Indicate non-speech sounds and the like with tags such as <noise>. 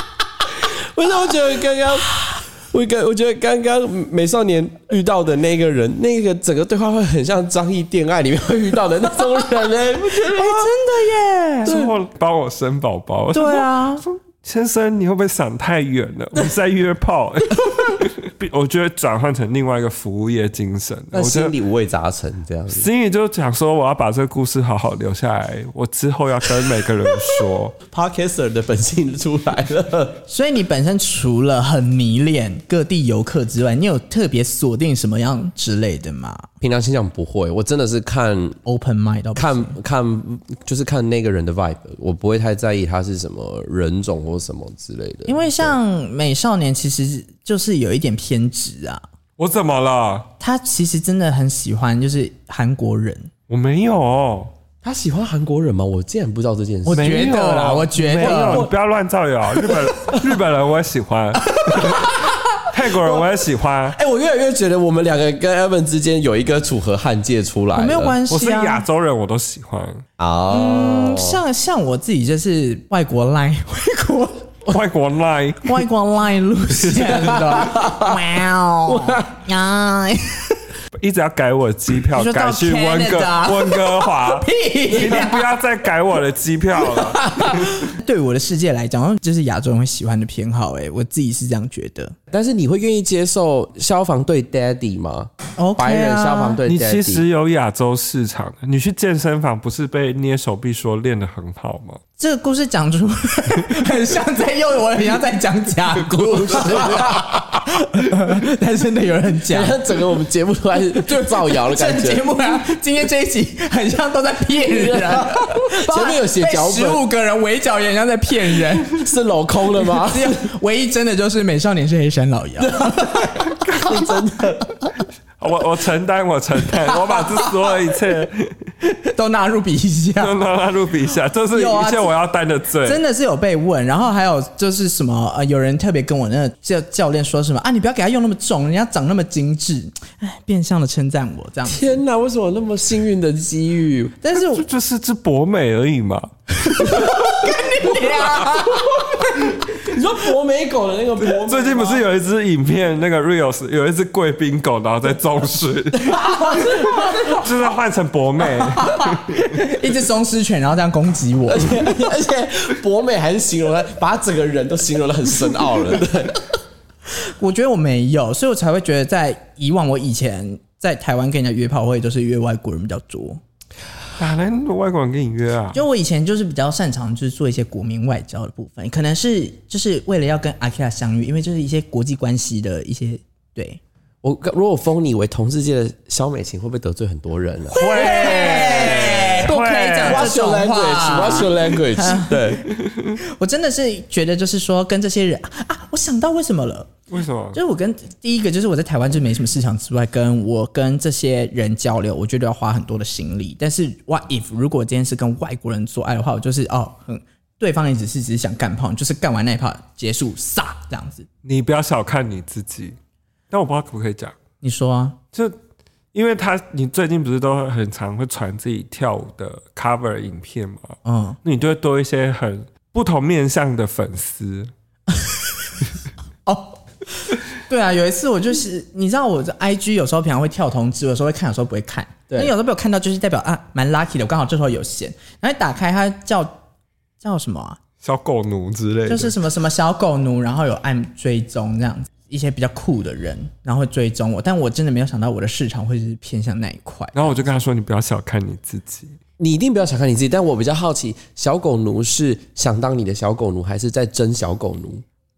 为什么我觉得刚刚？我感我觉得刚刚美少年遇到的那个人，那个整个对话会很像张译《恋爱》里面会遇到的那种人哎、不觉得哦吗？真的耶，之后帮我生宝宝。我想说对，啊，先生，你会不会想太远了？我们是在约炮、 <laughs> 我觉得转换成另外一个服务业精神，我那觉得心里五味杂陈这样子。心里就想说，我要把这个故事好好留下来，我之后要跟每个人说。 <laughs> Podcaster 的本性出来了，所以你本身除了很迷恋各地游客之外，你有特别锁定什么样之类的吗平常心想不会，我真的是看？Open mind 到不行看看，就是看那个人的 vibe，我不会太在意他是什么人种或什么之类的。因为像美少年其实就是有一点偏执啊，我怎么了？他其实真的很喜欢就是韩国人，我没有，他喜欢韩国人吗？我竟然不知道这件事。我没有觉得啦，我觉没得有，你不要乱造谣。日 <laughs> 本日本人我也喜欢，泰国人我也喜欢，哎、我越来越觉得我们两个跟 Evan 之间有一个楚河汉界出来我了。没有关我是系亚啊。洲人我都喜欢，哦，像像我自己就是外国 line，外国外国 line <laughs> 外国 line 路线的，哇哦呀！一直要改我的机票你，说到改去温哥 Canada，温哥华 <laughs> 屁啊请你不要再改我的机票 <laughs> 了。对我的世界来讲，就是亚洲人会喜欢的偏好、哎，我自己是这样觉得。但是你会愿意接受消防队 daddy 吗 OK 啊白人消防队 daddy， <laughs> 你其实有亚洲市场，你去健身房不是被捏手臂说练得很好吗？这个故事 <laughs> 讲出来，很像在用我，很像在讲假故事， <laughs> 但真的有人讲。整个我们节目都是就造谣的这节目啊，今天这一集很像都在 <laughs> 骗人，前面有写脚十本五个人围剿也很像在骗人， <laughs> 是镂空了吗？只有唯一真的就是美少年是黑山老妖，我我承担，我承 <laughs> 担，我把这所有一切都纳入笔下。都纳入笔下，这是有啊一切我要担的罪。真的是有被问，然后还有就是什么呃，有人特别跟我那个教教练说什么啊，你不要给他用那么重，人家长那么精致，哎，变相的称赞我这样。 <laughs> 天哪，为什么有那么幸运的机遇？但是我 <laughs> 就就是只博美而已嘛，你说博美狗的那个博，最近不 <laughs> 是有一支影片，那个 Reels 有一只贵宾狗，然后在重 <laughs> 视，就是换成博美，啊一只松狮犬，然后这样攻击我，而且博美还是形容了，把他整个人都形容的很深奥了。对，我觉得我没有，所以我才会觉得在以往我以前在台湾跟人家约炮会都是约外国人比较多，哪来那么多外国人跟你约啊？就我以前就是比较擅长就是做一些国民外交的部分，可能是就是为了要跟阿 k a 相遇，因为就是一些国际关系的一些对。 <laughs> 我如果封你为同世界的肖美琴，会不会得啊罪很多人呢、啊？会不可以讲会 What's your 这种话 language？What's your <laughs> language？对，我真的是觉得，就是说跟这些人啊啊，我想到为什么了，为什么就？是我跟第一个就是我在台湾就没什么市场之外，跟我跟这些人交流，我觉得要花很多的心力。但是 what if 如果今天是跟外国人做爱的话，我就是哦，很对方也只是只是想干炮，就是干完那一炮结束撒这样子。你不要小看你自己，但我不知道可不可以讲，你说啊？就因为他，你最近不是都很常会传自己跳舞的 cover 影片嘛，嗯，那你就会多一些很不同面向的粉丝，哦。 <laughs> 对啊，有一次我就是，你知道我的 IG 有时候平常会跳通知，有时候会看，有时候不会看。对那有时候被我看到，就是代表啊，蛮 lucky 的，我刚好这时候有闲，然后一打开它叫叫什么啊？小狗奴之类的，就是什么什么小狗奴，然后有按追踪这样子，一些比较酷的人，然后会追踪我，但我真的没有想到我的市场会是偏向那一块。然后我就跟他说：“你不要小看你自己。你一定不要小看你自己，但我比较好奇，小狗奴是想当你的小狗奴，还是在争小狗奴？